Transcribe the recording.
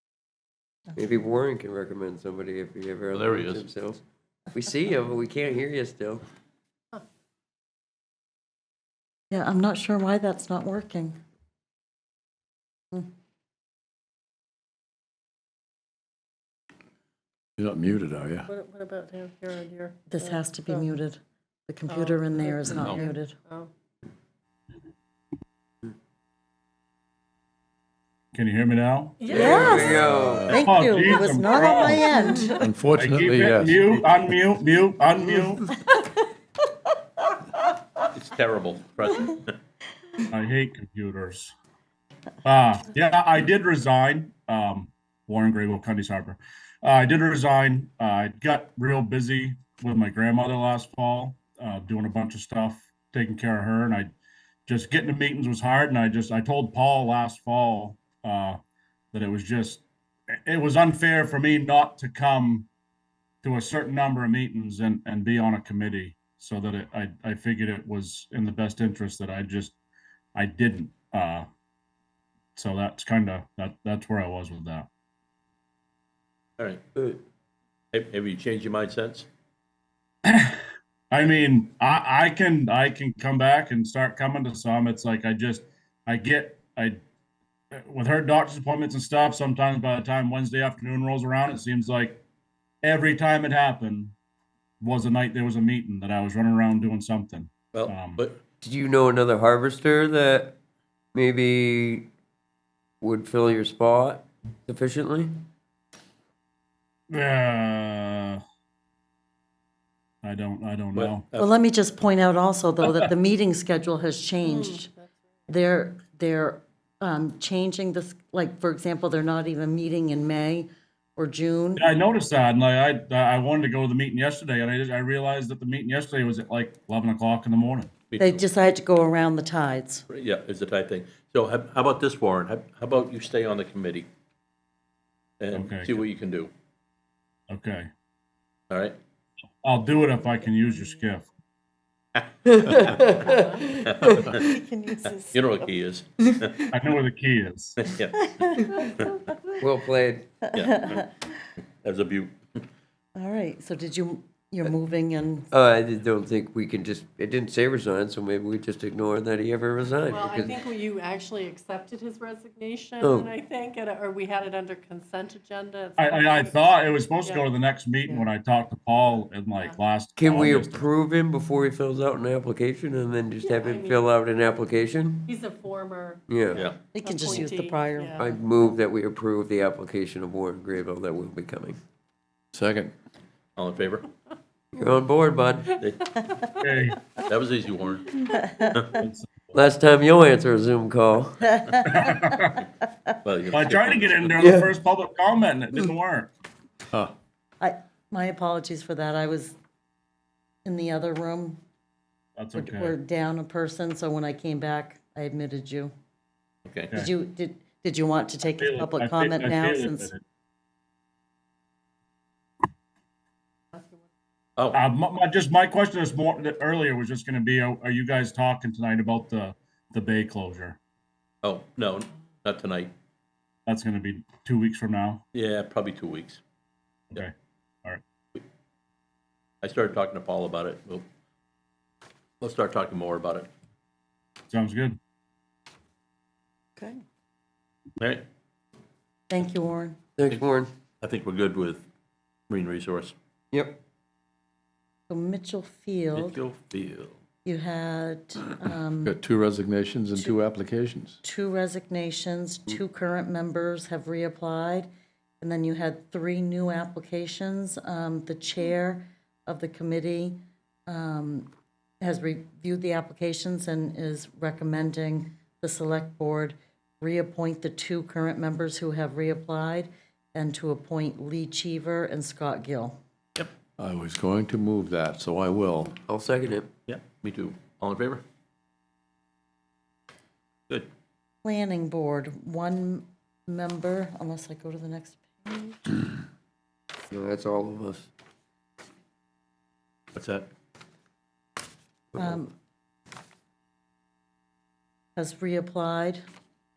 Maybe Warren can recommend somebody if he ever Well, there he unmutes is. himself. We see you, but we can't hear you still. Yeah, I'm not sure why that's not working. You're not muted, are you? What, what about down here on your? This uh, has to be phone? muted. The computer in there is not No. muted. Oh, Can you hear me now? There Yes, we go. thank Oh, you. It geez, was I'm not on my wrong. end. I keep Unfortunately, it yes. mute, unmute, mute, unmute. It's terrible. Trust me. I hate computers. Uh, yeah, I did resign. Um, Warren Grable, Cundy's Harbor. Uh, I did resign. Uh, I got real busy with my grandmother last fall, uh, doing a bunch of stuff, taking care of her, and I just getting to meetings was hard. And I just I told Paul last fall uh, that it was just it was unfair for me not to come to a certain number of meetings and and be on a committee. So that it, I I figured it was in the best interest that I just I didn't. Uh, so that's kind of that. That's where I was with that. All right. Have have Uh, you changed your mind since? I mean, I I can I can come back and start coming to some. It's like I just I get I with her doctor's appointments and stuff. Sometimes by the time Wednesday afternoon rolls around, it seems like every time it happened was a night there was a meeting that I was running around doing something. Well, Um, but Do you know another harvester that maybe would fill your spot sufficiently? Uh, I don't I don't Well, know. Well, let me just point out also, though, that the meeting schedule has changed. They're, they're um, changing this, like, for example, they're not even meeting in May or June. Yeah, I noticed that, and like I, I wanted to go to the meeting yesterday, and I just, I realized that the meeting yesterday was at like eleven o'clock in the morning. They decided to go around the tides. yeah, is the type thing. So how how about this, Warren? How how about you stay on the committee? And Okay. see what you can do, Okay, all right? I'll do it if I can use your skiff. You know what he is. I know where the key is. Yeah, Well played. yeah. As a bu, All right, so did you, you're moving and, Uh, I just don't think we can just, it didn't say resign, so maybe we just ignore that he ever resigned. well, I because- think you actually accepted his resignation, Oh. I think, and- or we had it under consent agenda. I, I, I thought it was supposed to go to the next meeting when I talked to Paul in like last. Can we August. approve him before he fills out an application and then just have Yeah, I him mean- fill out an application? He's a former. Yeah. yeah. you can just use the appointee, prior. yeah. I move that we approve the application of Warren Grable that will be coming. Second. All in favor? You're on board, bud. Okay, That was easy, Warren. Last time you'll answer a Zoom call. Well, you're- I tried to get in there on the first public comment, and it didn't work. Huh. I, my apologies for that. I was in the other room. That's We're- We're okay. down a person, so when I came back, I admitted you. Okay. Did you, did, did you want to take a I public feel- comment I now feel since? it. Oh, Uh, my, my, just my question is more, that earlier was just gonna be, are are you guys talking tonight about the, the bay closure? oh, no, not tonight. That's gonna be two weeks from now. Yeah, probably two weeks. Okay. I started talking to Paul about it. We'll, let's start talking more about it. Sounds good. Okay. All right, Thank you, Warren. Thanks, Warren. I think we're good with Marine Resource. Yep. So Mitchell Field, Mitchell Field. you had um, Got two resignations and two applications. two resignations, two current members have reapplied, and then you had three new applications. Um, The chair of the committee um, has reviewed the applications and is recommending the select board reappoint the two current members who have reapplied and to appoint Lee Cheever and Scott Gill. I was going to move that, so I will. I'll second it. Yeah, me too. All in favor? Good. Planning Board, one member, unless I go to the next. No, that's all of us. What's that? um, Has reapplied,